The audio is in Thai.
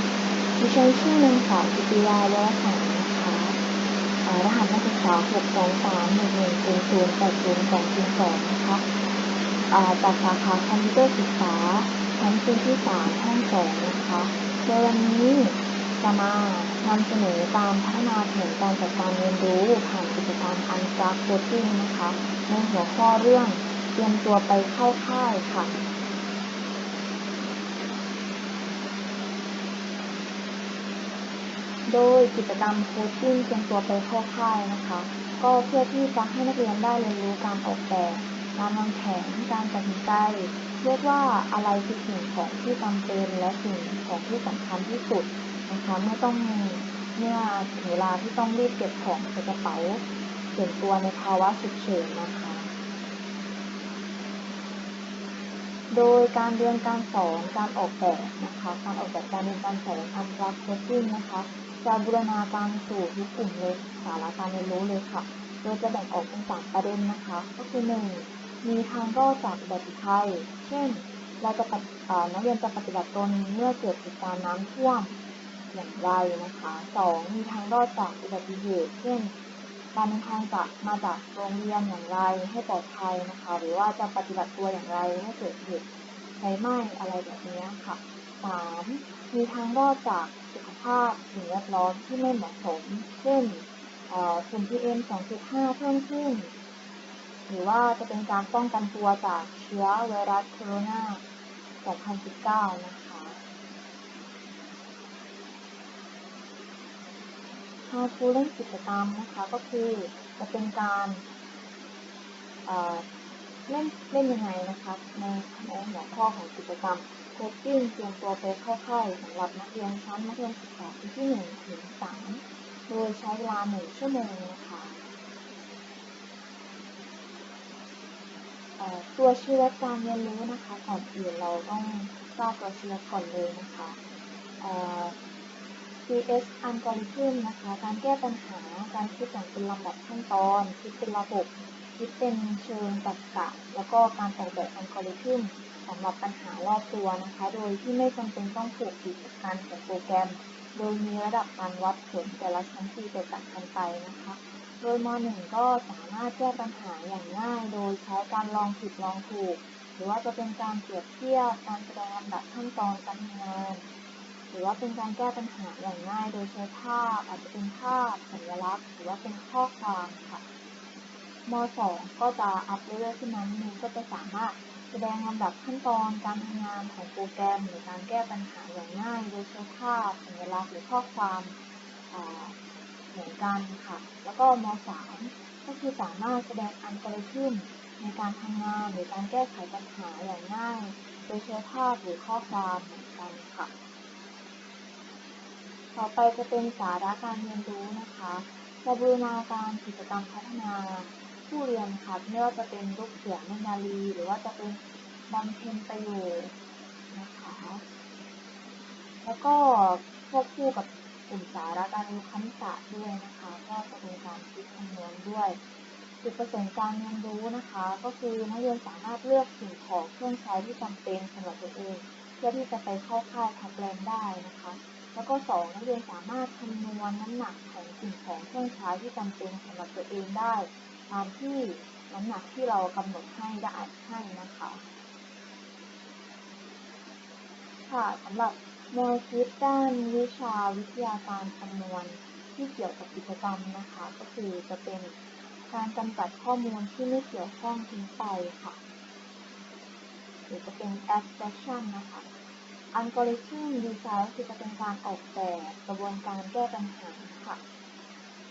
วัสดีค่ะดิฉันชื่อนางสาวกิติยาวรสังนะคะรหัสนักศึกษา6 2 3 1 1 0 0 8 0 2 0 2นะคะอ่าจากสาขาคอมพิวเตอร์ศึกษาชั้นปีที่ 3 ห้อง 2 นะคะโดยวันนี้จะมานำเสนอการพัฒนาแผนการจัดการเรียนรู้ผ่านกิจกรรมอันจาร์โคดิ้งนะคะ ในหัวข้อเรื่องเตรียมตัวไปเข้าค่ายค่ะ โดยกิจกรรมโคชชิ่งเตรียมตัวไปเข้าค่ายนะคะ ก็เพื่อที่จะให้นักเรียนได้เรียนรู้การออกแบบการวางแผนการตัดสินใจเรียกว่าอะไรคือสิ่งของที่จำเป็นและสิ่งของที่สำคัญที่สุดนะคะเมื่อต้องเมื่อถึงเวลาที่ต้องรีบเก็บของใส่กระเป๋าเปลี่ยนตัวในภาวะฉุกเฉินนะคะ โดยการเรียนการสอนการออกแบบนะคะการออกแบบการเรียนการสอนอันรักโคชชิ่งนะคะจะบูรณาการสู่ทุกกลุ่มเลยสาระการเรียนรู้เลยค่ะ โดยจะแบ่งออกเป็นสามประเด็นนะคะ ก็คือหนึ่งมีทางรอดจากอุบัติภัยเช่น เราจะปฏิเอ่อนักเรียนจะปฏิบัติตนเมื่อเกิดเหตุการณ์น้ำท่วมอย่างไรนะคะสองมีทางรอดจากอุบัติเหตุเช่น การเดินทางจากมาจากโรงเรียนอย่างไรให้ปลอดภัยนะคะ หรือว่าจะปฏิบัติตัวอย่างไรให้เกิดเหตุไฟไหม้อะไรแบบนี้ค่ะสามมีทางรอดจากสุขภาพสิ่งแวดล้อมที่ไม่เหมาะสม เช่นเอ่อฝุ่น PM 2.5 เพิ่มขึ้น หรือว่าจะเป็นการป้องกันตัวจากเชื้อไวรัสโคโรนา 2019 นะคะ How to เล่นกิจกรรมนะคะก็คือจะเป็นการเอ่อเล่นเล่นยังไงนะคะในในหัวข้อของกิจกรรมโคชชิ่งเตรียมตัวไปเข้าค่ายสำหรับนักเรียนชั้นมัธยมศึกษาปีที่1ถึง3โดยใช้เวลา 1 ชั่วโมงนะคะตัวชี้วัดการเรียนรู้นะคะก่อนอื่นเราต้องทราบตัวชี้วัดก่อนเลยนะคะ เอ่อ CS algorithm นะคะ การแก้ปัญหา การคิดอย่างเป็นลำดับขั้นตอน คิดเป็นระบบ คิดเป็นเชิงตรรกะ แล้วก็การออกแบบอัลกอริทึมสำหรับปัญหารอบตัวนะคะ โดยที่ไม่จำเป็นต้องผูกติดกับการขียนโปรแกรม โดยมีระดับการวัดผลแต่ละชั้นที่แตกต่างกันไปนะคะ โดยม .1 ก็สามารถแก้ปัญหาอย่างง่าย โดยใช้การลองผิดลองถูก หรือว่าจะเป็นการเปรียบเทียบการแสดงลำดับขั้นตอนการทำงาน หรือว่าเป็นการแก้ปัญหาอย่างง่าย โดยใช้ภาพอาจจะเป็นภาพสัญลักษณ์ หรือว่าเป็นข้อความค่ะม .2 ก็จะอัพเลเวลขึ้นมานิดนึงก็จะสามารถแสดงลำดับขั้นตอนการทำงานของโปรแกรม หรือการแก้ปัญหาอย่างง่าย โดยใช้ภาพสัญลักษณ์หรือข้อความเหมือนกันค่ะ แล้วก็ม .3 ก็คือสามารถแสดงอัลกอริทึมในการทำงานหรือการแก้ไขปัญหาอย่างง่าย โดยใช้ภาพหรือข้อความเหมือนกันค่ะ ต่อไปจะเป็นสาระการเรียนรู้นะคะจะบูรณาการกิจกรรมพัฒนาผู้เรียนค่ะไม่ว่าจะเป็นลูกเสือเนนารีหรือว่าจะเป็นบำเพ็ญประโยชน์นะคะแล้วก็ควบคู่กับกลุ่มสาระการเรียนรู้คณิตศาสตร์ด้วยนะคะก็จะเป็นการคิดคำนวณด้วยจุดประสงค์การเรียนรู้นะคะ ก็คือนักเรียนสามารถเลือกสิ่งของเครื่องใช้ที่จำเป็นสำหรับตัวเอง เพื่อที่จะไปเข้าค่ายพักแรมได้นะคะ แล้วก็สองนักเรียนสามารถคำนวณน้ำหนักของสิ่งของเครื่องใช้ที่จำเป็นสำหรับตัวเองได้ตามที่น้ำหนักที่เรากำหนดให้ได้ให้นะคะ ค่ะสำหรับแนวคิดด้านวิชาวิทยาการคำนวณที่เกี่ยวกับกิจกรรมนะคะ ก็คือจะเป็นการกำจัดข้อมูลที่ไม่เกี่ยวข้องทิ้งไปค่ะ หรือจะเป็น abstraction นะคะ algorithm design ก็คือจะเป็นการออกแบบกระบวนการแก้ปัญหาค่ะ